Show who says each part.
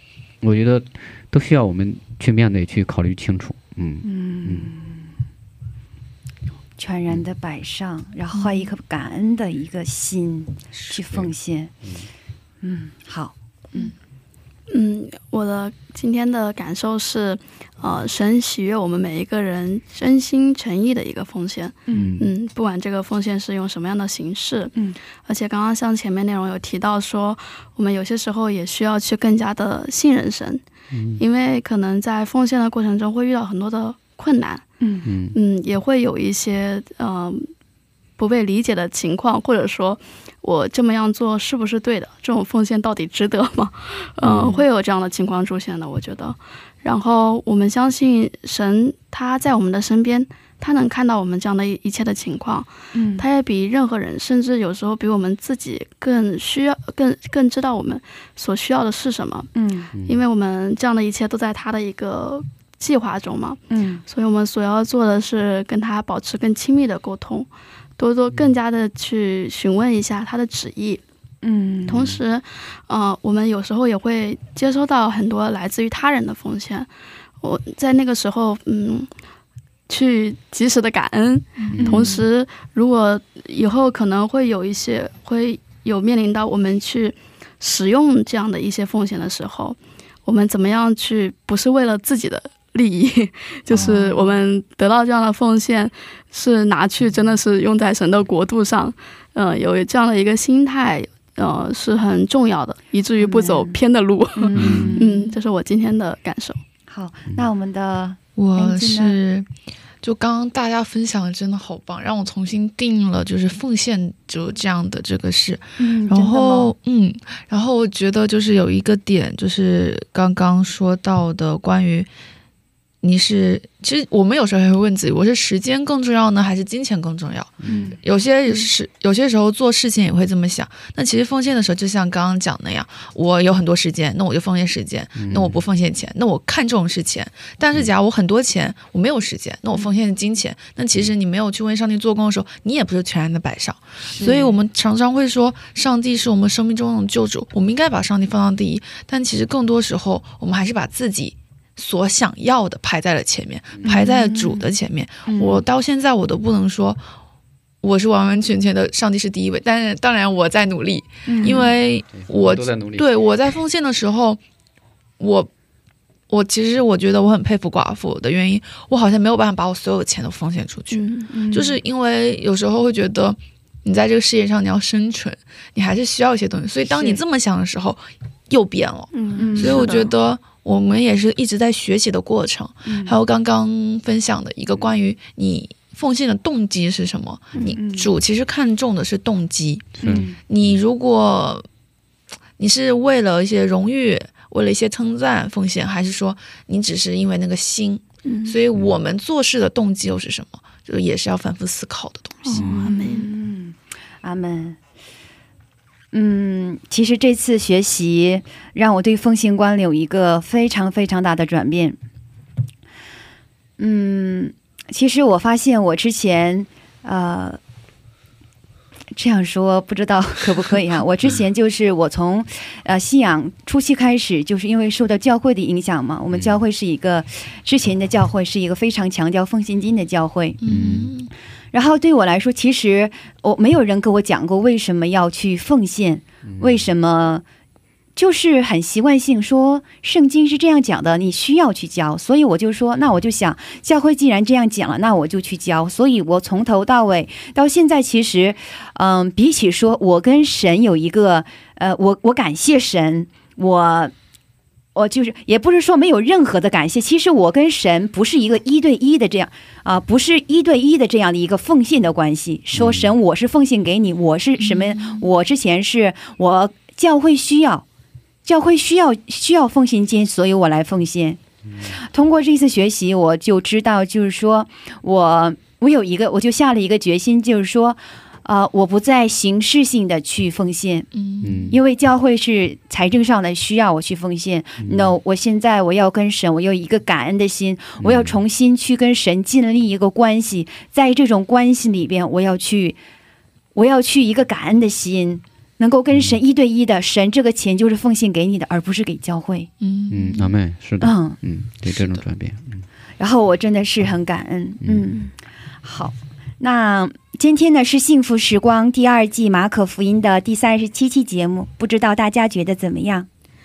Speaker 1: 我觉得都需要我们去面对、去考虑清楚。嗯
Speaker 2: 嗯，全然的摆上，然后怀一颗感恩的一个心去奉献。嗯，好，
Speaker 3: 嗯，我的今天的感受是，呃，神喜悦我们每一个人真心诚意的一个奉献。
Speaker 1: 嗯。
Speaker 3: 嗯，不管这个奉献是用什么样的形式，
Speaker 2: 嗯，
Speaker 3: 而且刚刚像前面内容有提到说，我们有些时候也需要去更加的信任神，
Speaker 1: 嗯。
Speaker 3: 因为可能在奉献的过程中会遇到很多的困难，
Speaker 2: 嗯
Speaker 1: 嗯。
Speaker 3: 嗯，也会有一些呃不被理解的情况，或者说我这么样做是不是对的？这种奉献到底值得吗？呃，
Speaker 2: 嗯
Speaker 3: 会有这样的情况出现的，我觉得。然后我们相信神，他在我们的身边，他能看到我们这样的一一切的情况，
Speaker 2: 嗯，
Speaker 3: 他也比任何人，甚至有时候比我们自己更需要、更更知道我们所需要的是什么，
Speaker 2: 嗯
Speaker 3: 因为我们这样的一切都在他的一个计划中嘛。
Speaker 2: 嗯
Speaker 3: 所以我们所要做的是跟他保持更亲密的沟通，多多更加的去询问一下他的旨意。
Speaker 2: 嗯，
Speaker 3: 同时，呃，我们有时候也会接收到很多来自于他人的奉献。我在那个时候，嗯，去及时的感恩。
Speaker 1: 嗯
Speaker 3: 同时，如果以后可能会有一些会有面临到我们去使用这样的一些奉献的时候，我们怎么样去不是为了自己的利益，就是我们得到这样的奉献是拿去真的是用在神的国度上，呃，有这样的一个心态，呃，是很重要的，以至于不走偏的路。
Speaker 2: 嗯
Speaker 3: 嗯，这是我今天的感受。
Speaker 2: 好，那我们的
Speaker 4: 我是，就刚刚大家分享的真的好棒，让我重新定了就是奉献就这样的这个事。
Speaker 2: 嗯，
Speaker 4: 然后嗯，然后我觉得就是有一个点，就是刚刚说到的关于你是，其实我们有时候还会问自己，我是时间更重要呢，还是金钱更重要？
Speaker 2: 嗯
Speaker 4: 有些是有些时候做事情也会这么想。那其实奉献的时候，就像刚刚讲那样，我有很多时间，那我就奉献时间；那我不奉献钱，那我看重是钱。但是假如我很多钱，我没有时间，那我奉献金钱。那其实你没有去为上帝做工的时候，你也不是全然的摆上。所以我们常常会说，上帝是我们生命中的救主，我们应该把上帝放到第一。但其实更多时候，我们还是把自己。所想要的排在了前面，排在了主的前面。
Speaker 2: 嗯
Speaker 4: 我到现在我都不能说我是完完全全的上帝是第一位，但是当然我在努力，
Speaker 2: 嗯
Speaker 4: 因为我
Speaker 1: 都在努力。
Speaker 4: 对我在奉献的时候，我我其实我觉得我很佩服寡妇的原因，我好像没有办法把我所有的钱都奉献出去，
Speaker 3: 嗯
Speaker 2: 嗯
Speaker 4: 就是因为有时候会觉得你在这个世界上你要生存，你还是需要一些东西，所以当你这么想的时候，又变了。
Speaker 3: 嗯
Speaker 4: 所以我觉得我们也是一直在学习的过程。
Speaker 2: 嗯
Speaker 4: 还有刚刚分享的一个关于你奉献的动机是什么？你
Speaker 2: 嗯
Speaker 4: 主其实看重的是动机。
Speaker 2: 嗯
Speaker 4: 你如果你是为了一些荣誉，为了一些称赞奉献，还是说你只是因为那个心？
Speaker 3: 嗯
Speaker 4: 所以我们做事的动机又是什么？就是也是要反复思考的东西。
Speaker 3: 阿门。
Speaker 2: 嗯，阿门。嗯，其实这次学习让我对奉献观有一个非常非常大的转变。嗯，其实我发现我之前呃。这样说不知道可不可以啊？我之前就是我从，呃，信仰初期开始，就是因为受到教会的影响嘛。我们教会是一个之前的教会是一个非常强调奉献金的教会，
Speaker 4: 嗯
Speaker 2: 然后对我来说，其实我没有人跟我讲过为什么要去奉献，为什么就是很习惯性说圣经是这样讲的，你需要去教，所以我就说，那我就想教会既然这样讲了，那我就去教。所以我从头到尾到现在，其实，嗯，比起说我跟神有一个，呃，我我感谢神，我。我就是，也不是说没有任何的感谢。其实我跟神不是一个一对一的这样啊、不是一对一的这样的一个奉献的关系。说神，我是奉献给你，我是什么？我之前是我教会需要，教会需要需要奉献金，所以我来奉献。通过这次学习，我就知道，就是说我我有一个，我就下了一个决心，就是说，呃，我不再形式性的去奉献，
Speaker 4: 嗯。
Speaker 1: 嗯，
Speaker 2: 因为教会是财政上的需要我去奉献。那我现在我要跟神，我有一个感恩的心，我要重新去跟神建立一个关系，在这种关系里边，我要去，我要去一个感恩的心，能够跟神一对一的，神这个钱就是奉献给你的，而不是给教会。
Speaker 4: 嗯。
Speaker 1: 嗯，阿妹是的，
Speaker 2: 嗯，
Speaker 1: 嗯，对这种转变，嗯。
Speaker 2: 然后我真的是很感恩。嗯，好，那今天呢是《幸福时光》第二季马可福音的第三十七期节目，不知道大家觉得怎么样？